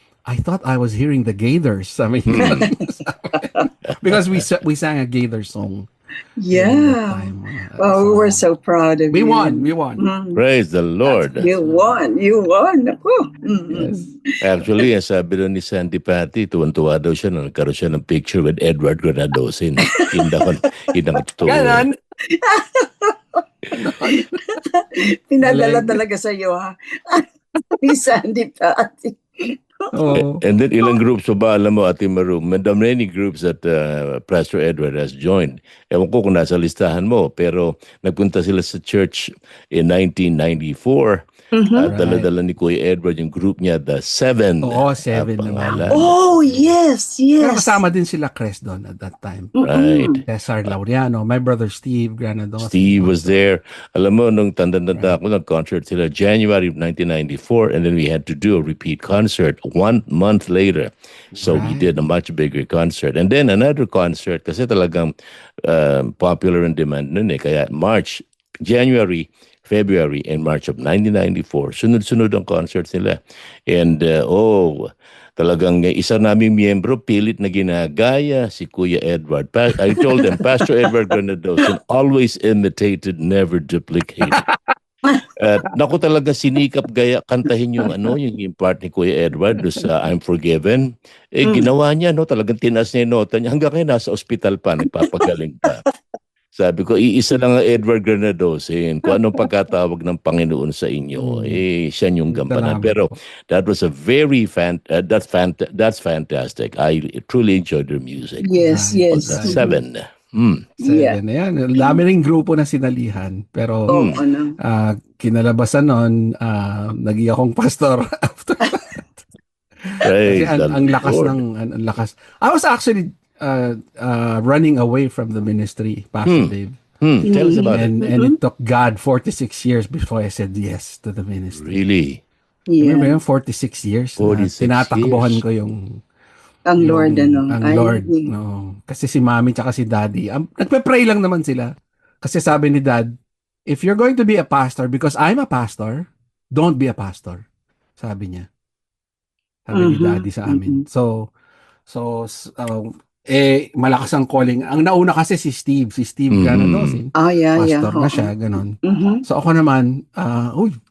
I thought I was hearing the Gaithers. I mean, because we we sang a Gaither song. Yeah. time. Uh, Well, we were so proud of We you. won. We won. Mm. Praise the Lord. You won. You won. Ako. Mm. Yes. Actually, ang sabi doon ni Sandy Patty, tuwan-tuwa daw siya nung nagkaroon siya ng picture with Edward Granadosin. Hindi ako, hindi ako totoo. Ganon. Pinadala talaga sa iyo ha. Ni Sandy Patty. Oh. And then ilang groups pa ba, alam mo, Ate Maru, the many groups that uh, Pastor Edward has joined. Ewan ko kung nasa listahan mo, pero nagpunta sila sa church in 1994 Mhm. at dala-dala ni Kuya Edward yung group niya, The Seven. Oo, Seven ang naman. Oh, yes, Pero yes. kasama din sila Cres doon at that time. Right. Cesar Laureano, my brother Steve Granados. Steve was there. Alam mo, nung tanda-tanda ako, nag-concert sila January of 1994 and then we had to do a repeat concert one month later. So we Right. did a much bigger concert. And then another concert kasi talagang um, popular in demand nun eh. Kaya March, January, February, and March of 1994, sunod-sunod ang concerts nila. And uh, oh, talagang isa naming miyembro pilit na ginagaya si Kuya Edward. Pa- I told them, Pastor Edward Granadosin always imitated, never duplicated. At naku talaga sinikap gaya kantahin yung ano yung, yung part ni Kuya Edward sa I'm Forgiven. Eh Mm. ginawa niya no talagang tinas niya yung nota niya hanggang ngayon nasa ospital pa nagpapagaling pa. Sabi ko, iisa lang ang Edward Granadosin. Kung anong pagkatawag ng Panginoon sa inyo, Mm. eh, siya yung gampanan. Pero that was a very fan, uh, that's, fant- that's fantastic. I truly enjoyed their music. Yes, yes. The Seven. Hmm. Yeah. Ayan. Ang Dami ring grupo na sinalihan. Pero Oh, Mm. ano. ah, kinalabasan nun, ah, naging akong pastor after Kasi Praise ang, ang lakas Lord. ng ang, ang lakas. I was actually uh, uh, running away from the ministry, Pastor Hmm. Dave. Hmm. Tell us about it. And and it took God 46 years before I said yes to the ministry. Really? Remember Yeah. yun, 46 years. na 46 tinatakbuhan years. ko yung Ang yung- Lord, ano. Ang Ay, Lord. No. Kasi si Mami tsaka si Daddy, um, nagpe-pray lang naman sila. Kasi sabi ni Dad, if you're going to be a pastor, because I'm a pastor, don't be a pastor. Sabi niya. Sabi ni Mhm, Daddy sa amin. mhm. So, so, um, eh, malakas ang calling. Ang nauna kasi si Steve, si Steve Mhm. Granadosin. Ah, yeah, yeah. Pastor na oo. siya, ganun. Mhm. So ako naman, ah, uy,